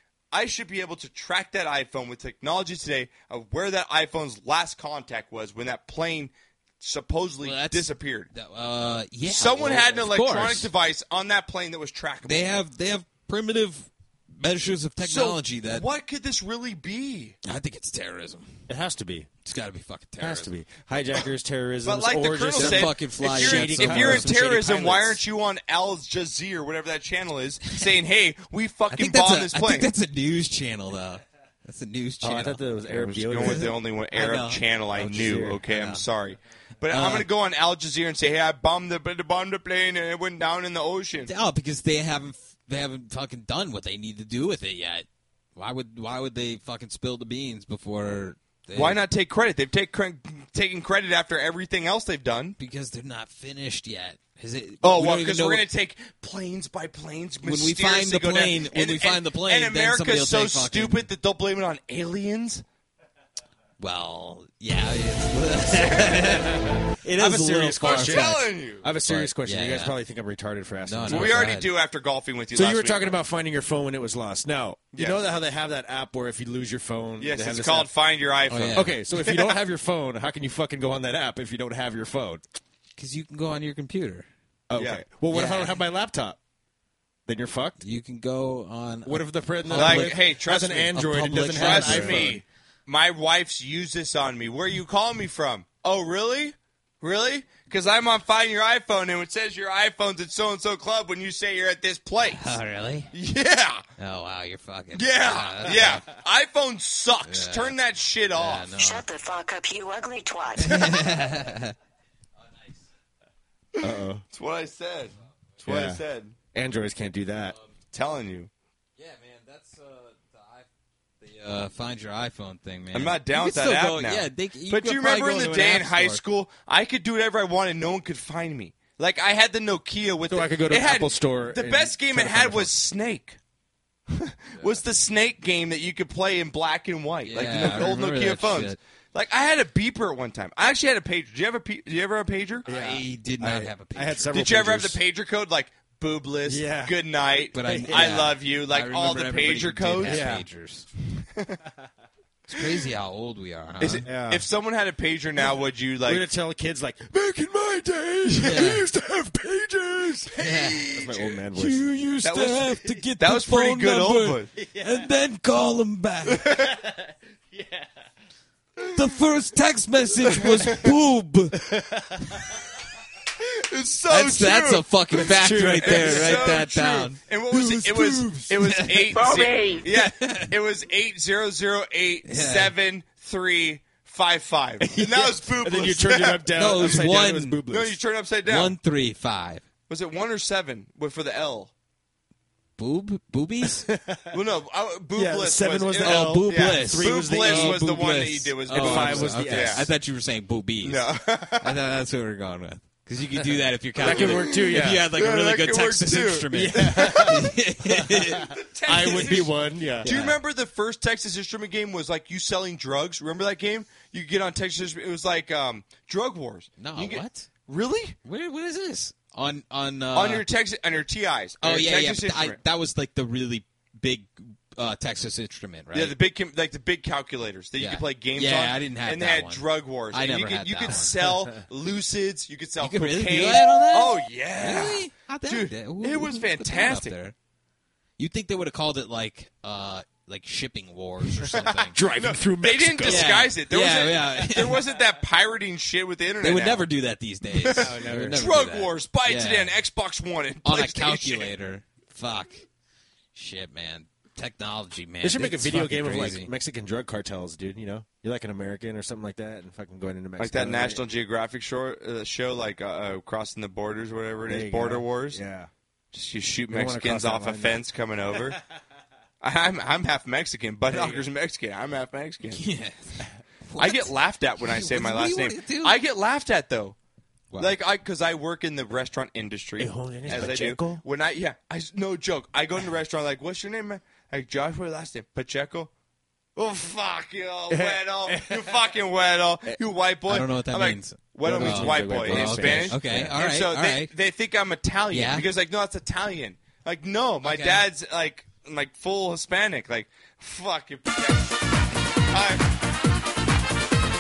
I should be able to track that iPhone with technology today of where that iPhone's last contact was when that plane supposedly Well, that's- disappeared. That- uh, yeah. Someone well, had an of electronic course. device on that plane that was trackable. They have they have primitive measures of So, technology that what could this really be? I think it's terrorism. It has to be. It's got to be fucking It terrorism. has to be. Hijackers, terrorism, But like the or colonel just some said, fucking fly if you're, in, shit if you're in somewhere. terrorism, why Pilots. aren't you on Al Jazeera, whatever that channel is, saying, "Hey, we I fucking think that's bombed a, this I plane"? think that's a news channel though. That's a news Oh, channel. I thought that was Arab I was going with the deodorant. only one know. Arab channel I Al knew. Jazeera. Okay, I'm sorry, but Uh, I'm going to go on Al Jazeera and say, "Hey, I bombed the bombed the plane and it went down in the ocean." No, because they haven't they haven't fucking done what they need to do with it yet. Why would why would they fucking spill the beans before? They, Why not take credit? They've take cre- taken credit after everything else they've done. Because they're not finished yet. Is it? Oh well, we don't even because know we're going what- to take planes by planes. When we mysteriously find the go down. plane- when and, we find and- the plane, and then somebody will America's so take fucking- stupid that they'll blame it on aliens. Well, yeah. It's, It I'm is a a little serious far question. fetched. Telling you. I have a serious But, question. yeah, you guys yeah. probably think I'm retarded for asking. No, this. no. we go already ahead. do after golfing with you. So last you were week. talking about finding your phone when it was lost. Now Yes. you know how they have that app where if you lose your phone, Yes, they have it's this called app. Find Your iPhone. Oh, yeah. Okay, so if you don't have your phone, how can you fucking go on that app if you don't have your phone? Because you can go on your computer. Okay. Yeah. Well, what if Yeah. I don't have my laptop? Then you're fucked. You can go on. What if the friend that Like, I'm with hey, trust has an me, a Android and public doesn't have Trust an iPhone? Trust me, my wife's used this on me. Where you calling me from? Oh, really? Really? Because I'm on Find Your iPhone, and it says your iPhone's at so and so club when you say you're at this place. Oh really? yeah, Oh wow, you're fucking. yeah, that's- yeah. iPhone sucks. Turn that shit yeah, off. no. Shut the fuck up, you ugly twat. That's what I said. That's what I Yeah. said. Androids can't do that. telling you, Yeah, man, that's uh, the, i- the uh, find your iPhone thing, man. I'm not You down with can that still app go- now. Yeah, they, you but could do you probably remember in go the into an day app in high store. school, I could do whatever I wanted, no one could find me. Like I had the Nokia with. So the, I could go to it an had- Apple store The and best game try it to find had a was Snake. was the Snake game that you could play in black and white, like Yeah, the I old remember Nokia that phones. shit. Like I had a beeper at one time. I actually had a pager. Did you have a? Pe- did you ever have a pager? I did not have a picture. I had several. Did you ever have the pagers. pager code like boobless? Yeah. Good night. But I- yeah. love you. I Like all remember the everybody who pager did codes. have Yeah. Pagers. it's crazy how old we are. Huh? Is it, Yeah. If someone had a pager now, would you like? We're gonna tell kids like back in my day, we used to have pages. That's my old man voice. used That was- to get that was pretty good old one. and then call them back. yeah. The first text message was boob. It's so That's Oh, true. that's a fucking fact right there. It's Write so that true. down. And what was it? It was it was eight. ze- yeah, it was eight zero zero eight seven three five five. And that was boobless. And then you turned it up down. No, it was upside down, it was one. boobless. No, you turned it upside down. One, three, five. Was it one or seven? With for the L. Boob? Boobies? Well, no, I, boob Yeah, bliss seven was the it- L, Oh, boob yeah, bliss. Three was the, E, Oh, was the boob one that bliss. you did was Oh, boob five bliss. was the okay. S. I thought you were saying boobies. No. I thought that's what we were going with. Because you could do that if you're That could work too, yeah. If you had like Yeah, a really that good could work Texas too. instrument. I would be one. Yeah. Do you remember the first Texas Instrument game was like you selling drugs? Remember that game? You get on Texas Instrument. It was like um, drug wars. No, You get- what? Really? Where, what is this? On on uh, on your Texas, on your TIs. on Oh your yeah, yeah. Texas but I, Instrument. that was like the really big uh, Texas instrument, right? Yeah, the big com- like the big calculators that you Yeah. could play games Yeah, on. I didn't have And they that had one. drug wars. I and you never could, had you that could one. sell lucids. You could sell you could cocaine. really do that on that? Oh yeah. Really? How'd that- Dude, that- it was who put that up fantastic. there? You'd think they would have called it like uh, like shipping wars or something. Driving through They didn't Mexico. disguise it. There Yeah, wasn't, yeah. there wasn't that pirating shit with the internet. they would now. never do that these days. They would never do Drug that. wars. Buy it Yeah. today on Xbox One and on a PlayStation. calculator. Fuck. Shit, man. Technology, man. They should make a It's video fucking game of crazy. like Mexican drug cartels, dude. You know, you're like an American or something like that, and fucking going into Mexico. like that right? National Geographic show, uh, show like uh, uh, crossing the borders or whatever it There you is, go. border wars. Yeah. Just you shoot don't wanna Mexicans cross that off a line, fence coming over. I'm I'm half Mexican. Bud Doctor's Mexican. I'm half Mexican. Yeah. I get laughed at when I say What my do last you name. wanna do? I get laughed at though. Wow. Like I, because I work in the restaurant industry, Hey, hold on, is as I do. Pacheco? When I, yeah, I s- no joke. I go in the restaurant like, "What's your name, man?" Like Josh, what's your last name? Pacheco. Oh fuck you, weddle, you fucking weddle, you white boy. I don't know what that I'm like, means. Weddle Weddle means means white white boy boy. in Oh, okay. Spanish. Okay, and all right, So all they right. they think I'm Italian Yeah. because like no, it's Italian. Like no, my Okay. dad's like like full Hispanic. Like fuck you. Pacheco. Hi.